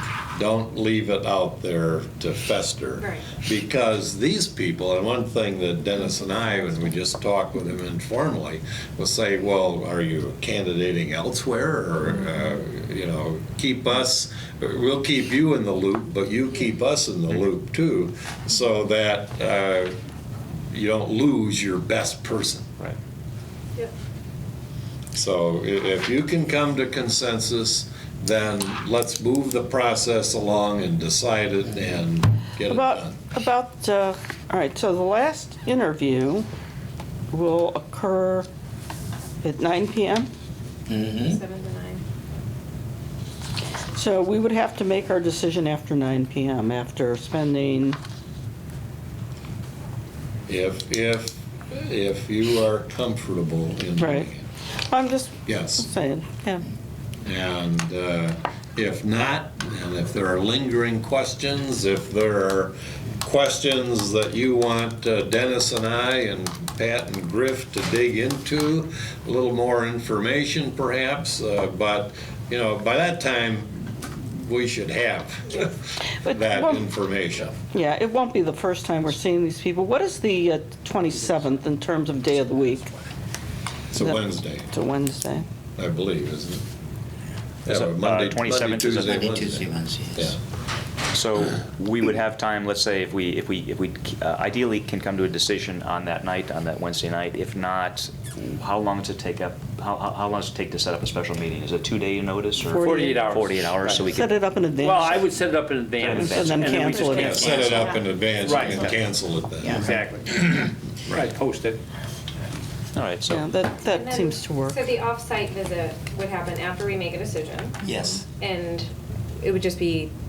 Don't leave it out there to fester. Right. Because these people, and one thing that Dennis and I, when we just talked with him informally, will say, well, are you candidating elsewhere? Or, uh, you know, keep us, we'll keep you in the loop, but you keep us in the loop too, so that uh, you don't lose your best person. Right. Yep. So i- if you can come to consensus, then let's move the process along and decide it and get it About, done. about, uh, all right, so the last interview will occur at 9 PM? Hmm? Seven to nine. So we would have to make our decision after 9 PM, after spending, If, if, if you are comfortable in Right. doing I'm just it. Yes. saying, yeah. And uh, if not, and if there are lingering questions, if there are questions that you want uh, Dennis and I and Pat and Griff to dig into, a little more information perhaps, uh, but, you know, by that time, we should have But that one- information. Yeah, it won't be the first time we're seeing these people. What is the uh, 27th in terms of day of the week? It's a Wednesday, It's a Wednesday. I believe, isn't it? Is Yeah, it, uh, Monday- 27th is a- Monday, Monday, Tuesday, Tuesday, Wednesday. Wednesday. Yeah. yes. So we would have time, let's say, if we, if we, if we uh, ideally can come to a decision on that night, on that Wednesday night. If not, how long does it take up, how, how how long does it take to set up a special meeting? Is it two-day notice or? 48 hours. 48 hours, so we Set could, it up in advance. Well, I would set it up in advance. And then we cancel just it. Yeah, Set it up in advance Right. and cancel it then. Exactly. Right, post it. all right, so. Yeah, that, And that then- seems to work. So the off-site visit would happen after we make a decision, Yes. and it would just be